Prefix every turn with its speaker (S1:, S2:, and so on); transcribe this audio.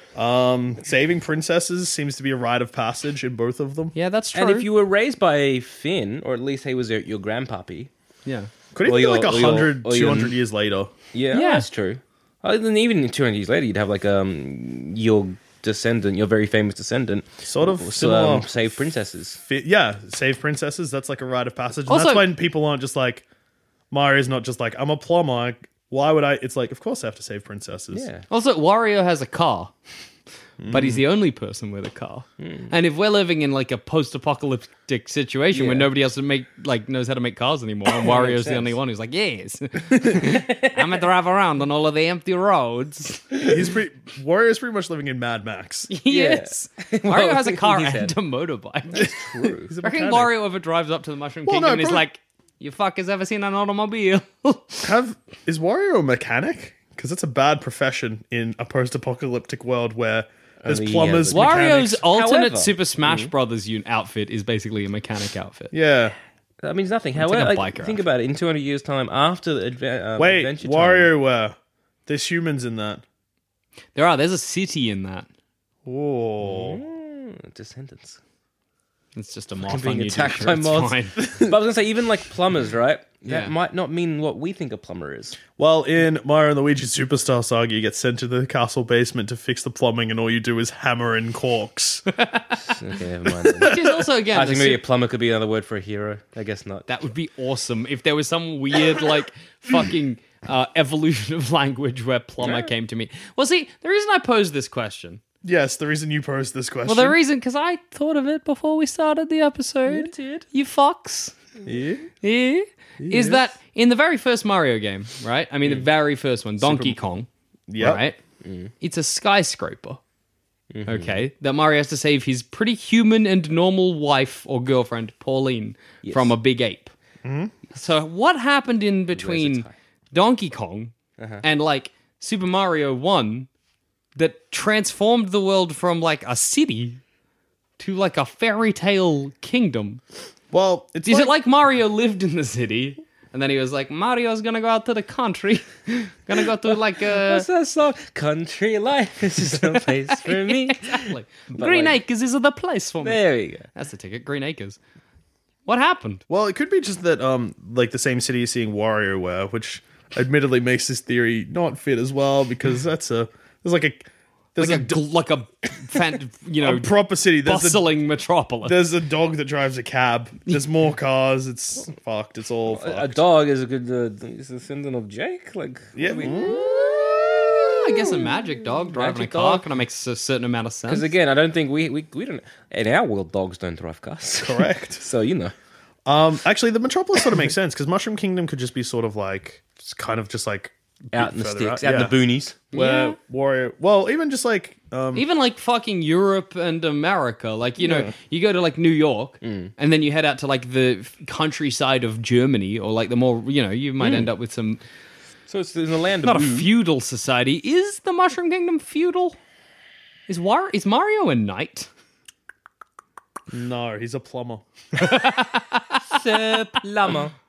S1: Um, saving princesses seems to be a rite of passage in both of them.
S2: yeah, that's true.
S3: And if you were raised by Finn, or at least he was your, your grandpappy,
S2: yeah,
S1: Could it
S3: Or
S1: be
S3: your-
S1: like
S3: or your-
S1: 100,
S3: or your-
S1: 200 years later?
S3: yeah,
S2: Yeah.
S3: that's true. Uh, then even 200 years later, you'd have like um your descendant, your very famous descendant,
S1: Sort of
S3: s-
S1: similar.
S3: um, save princesses.
S1: Fi- yeah, save princesses. That's like a rite of passage. And
S2: Also-
S1: that's when people aren't just like, Mario's not just like, I'm a plumber. Why would I? It's like, of course I have to save princesses.
S3: Yeah,
S2: Also, Wario has a car, but he's
S3: Mm.
S2: the only person with a car.
S3: Hmm.
S2: And if we're living in like a post-apocalyptic situation where
S3: Yeah.
S2: nobody else make like knows how to make cars anymore, and Wario's the
S3: sense.
S2: only one who's like, "Yes, I'm gonna drive around on all of the empty roads."
S1: He's pretty, Wario's pretty much living in Mad Max.
S2: yes, Wario has a car
S3: he's
S2: and
S3: had-
S2: a motorbike.
S3: true.
S1: He's a
S2: I reckon
S1: mechanic.
S2: Wario ever drives up to the Mushroom
S1: Well,
S2: Kingdom
S1: no,
S2: and is
S1: probably-
S2: like, "You fuckers ever seen an automobile?"
S1: Have, is Wario a mechanic? Because that's a bad profession in a post apocalyptic world where there's
S3: Only he has
S1: plumbers.
S3: a-
S2: Wario's
S1: mechanics-
S2: alternate
S3: However-
S2: Super Smash Brothers un- outfit is basically a mechanic outfit.
S1: Yeah.
S3: That means nothing.
S2: like a
S3: However, like,
S2: bike ride.
S3: think about it. In 200 years' time, after the adva- um,
S1: Wait,
S3: Adventure Time,
S1: WarioWare. There's humans in that.
S2: There are. There's a city in that.
S1: Oh.
S3: Mm, descendants.
S2: It's just a moth
S3: being
S2: on your
S3: attacked
S2: t-shirt,
S3: by
S2: it's
S3: moths.
S2: fine.
S3: but I was gonna say, even like plumbers, right?
S2: Yeah.
S3: That might not mean what we think a plumber is.
S1: Well, in Mario and Luigi Superstar Saga, you get sent to the castle basement to fix the plumbing, and all you do is hammer in corks.
S3: Okay, never mind. then.
S2: Which is also again,
S3: I
S2: the
S3: think maybe a
S2: suit-
S3: plumber could be another word for a hero. I guess not.
S2: that would be awesome if there was some weird like fucking uh, evolution of language where plumber came to me. Well, see, the reason I posed this question,
S1: yes, the reason you posed this question.
S2: well, the reason because I thought of it before we started the episode. You, fucks. Yeah. Is that in the very first Mario game, right? I mean, the very first one, Donkey Kong.
S1: Yep.
S2: right? It's a skyscraper. Okay, that Mario has to save his pretty human and normal wife or girlfriend, Pauline, from a big ape. So, what happened in between
S3: tie.
S2: Donkey Kong and like Super Mario 1 that transformed the world from like a city to like a fairy tale kingdom?
S1: Well, it's
S2: Is
S1: like,
S2: it like Mario lived in the city? And then he was like, Mario's gonna go out to the country. gonna go to like uh, a.
S3: What's that song? Country life is just no place for me.
S2: exactly. Green
S3: like-
S2: Acres is the place for me.
S3: There we go.
S2: That's the ticket. Green Acres. What happened?
S1: well, it could be just that, um, like the same city is seeing WarioWare, which admittedly makes this theory not fit as well because that's a there's like a there's
S2: Like a,
S1: a,
S2: gl- like a fan, you know,
S1: a proper city. There's a,
S2: bustling metropolis.
S1: there's a dog that drives a cab. There's more cars. It's fucked. It's all fucked.
S3: A, a dog is a good uh, is a synonym of Jake. Like
S1: yeah. Mm.
S2: I guess a magic dog driving
S3: Magic
S2: a car
S3: dog.
S2: kind of makes a certain amount of sense.
S3: Because again, I don't think we, we we don't in our world dogs don't drive cars.
S1: Correct.
S3: so you know.
S1: Um, actually, the Metropolis sort of makes sense because Mushroom Kingdom could just be sort of like, it's kind of just like a bit
S3: Out in the
S1: further
S3: sticks,
S1: out,
S3: out in the
S1: yeah.
S3: boonies.
S1: Where
S2: Yeah.
S1: Warrior, well, even just like, um,
S2: Even like fucking Europe and America, like you know, you go to like New York, and then you head out to like the f- countryside of Germany, or like the more you know, you might end up with some
S3: So it's in the land
S2: Mm. not
S3: of
S2: a
S3: Boo.
S2: feudal society. Is the Mushroom Kingdom feudal? Is War- is Mario a knight?
S1: no, he's a plumber.
S3: Sir Plumber.